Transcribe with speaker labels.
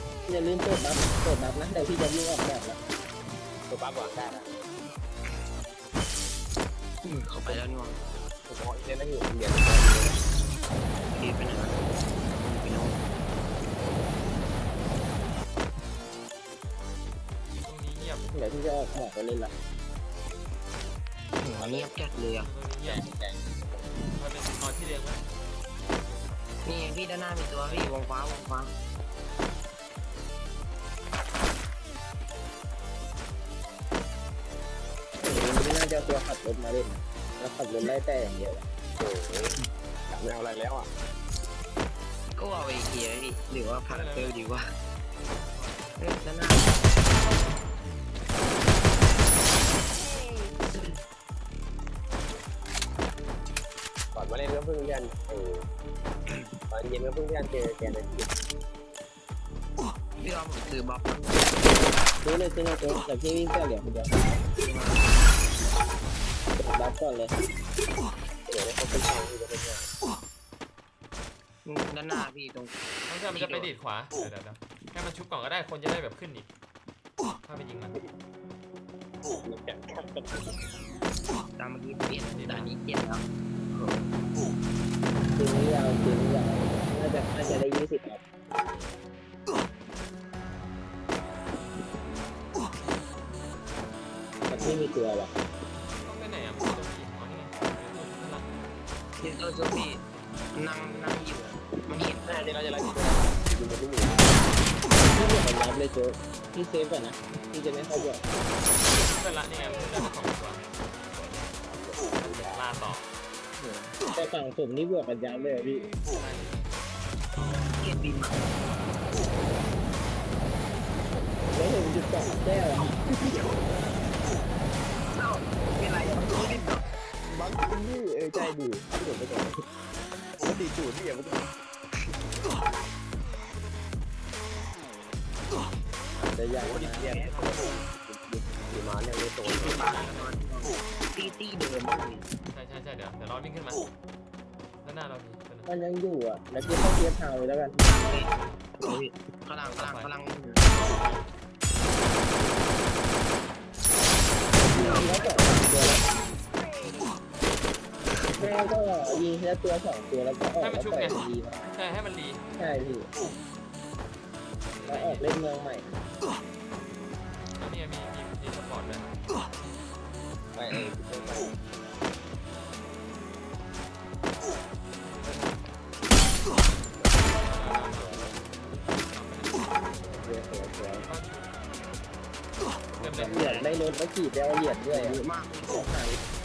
Speaker 1: อย่าลืมเปิดบัฟเปิดบัฟนะเดี๋ยวพี่จะวิ่งออกแบบแล้ว
Speaker 2: ตัวปั๊บหวังได้นะ
Speaker 3: เขาไปแล้วนี่วะ
Speaker 2: ผมบอกเล่นนั่งอยู่เรียน
Speaker 3: ดีไปไหน
Speaker 4: เงียบ
Speaker 1: เดี๋ยวพี่จะออกหมอกไปเล่นละ
Speaker 3: หัวเงียบจัดเลยอะ
Speaker 4: ตรงนี้เงียบมันเป็นนอนที่เรียงไว้
Speaker 3: นี่พี่ด้านหน้ามีตัวพี่วงฟ้าวงฟ้า
Speaker 1: ไม่น่าจะตัวขับรถมาเล่นแล้วขับรถไล่แต่อย่างเดียว
Speaker 2: โอ้ยอยากไม่เอาอะไรแล้วอะ
Speaker 3: ก็เอาไปเกียร์พี่หรือว่าพาราเซลดีกว่าเฮ้ยด้านหน้า
Speaker 2: ก่อนมาเล่นก็เพิ่งเรียนเออตอนเย็นก็เพิ่งเรียนเจอแกในทีม
Speaker 3: พี่ลองซื้อบ็อก
Speaker 1: ซื้อเลยซื้อเลยซื้อแต่พี่วิ่งเสื้อเหลืองคนเดียวบัฟก่อนเลย
Speaker 2: เดี๋ยวเขาเป็นทางที่จะเป็นงาน
Speaker 3: ด้านหน้าพี่ตรง
Speaker 4: น้องเจ้ามันจะไปดีดขวาเดี๋ยวเดี๋ยวให้มันชุบก่อนก็ได้คนจะได้แบบขึ้นอีกถ้าไปยิงมัน
Speaker 3: ตามเมื่อกี้เปลี่ยนตอนนี้เปลี่ยนแล้ว
Speaker 1: ซื้อยาวซื้อยาวน่าจะน่าจะได้ยี่สิบครับแต่พี่มีตัวว่ะ
Speaker 4: ต้องไปไหนอะมันจะมีอ๋อนี่ไงข้างหลัง
Speaker 3: ที่ตัวตัวพี่นั่งนั่ง
Speaker 1: เหลือคนรับเลยโจ๊กพี่เซฟก่อนนะพี่จะไม่เข้าบ่อย
Speaker 4: เป็นละนี่ไงมันจะได้สองตัวล่าต่อ
Speaker 1: เแต่ฝั่งผมนี่บวกกันยับเลยอะพี่
Speaker 3: เกียรบินมา
Speaker 1: แล้วผมจุดสองแก้วอะ
Speaker 3: เอ้าเป็นไรไม่ได้ดอก
Speaker 2: บังกินนี่เออใจดีที่ผมไปก่อนมันดีจูดพี่อย่าไป
Speaker 1: แต่ยัง
Speaker 2: โอ้ดิเกียนอยู่มาเนี่ยเลยโซน
Speaker 3: ที่มาตีตีเดิม
Speaker 4: ใช่ใช่ใช่เดี๋ยวเดี๋ยวรอวิ่งขึ้นมาด้านหน้าเรามีตัวหนึง
Speaker 1: มันยังอยู่อะแล้วก็ต้องเทียบเท้าเลยแล้วกัน
Speaker 3: พลังพลังพลัง
Speaker 1: แล้วก็สองตัวแล้วแม่ก็ยิงแค่ตัวสองตัวแล้วก็ออกแล้วปล่อยดีมา
Speaker 4: ใช่ให้มันรี
Speaker 1: ใช่พี่แล้วออกเล่นเมืองใหม่
Speaker 4: แล้วนี่มีมีมีสปอร์ตด้วย
Speaker 2: ไปเองไป
Speaker 1: เรือสวยสวย
Speaker 4: เต็มเลย
Speaker 1: เหยียดได้รถแล้วขี่ไปเอาเหยียดด้วย
Speaker 3: เยอะมาก
Speaker 1: หา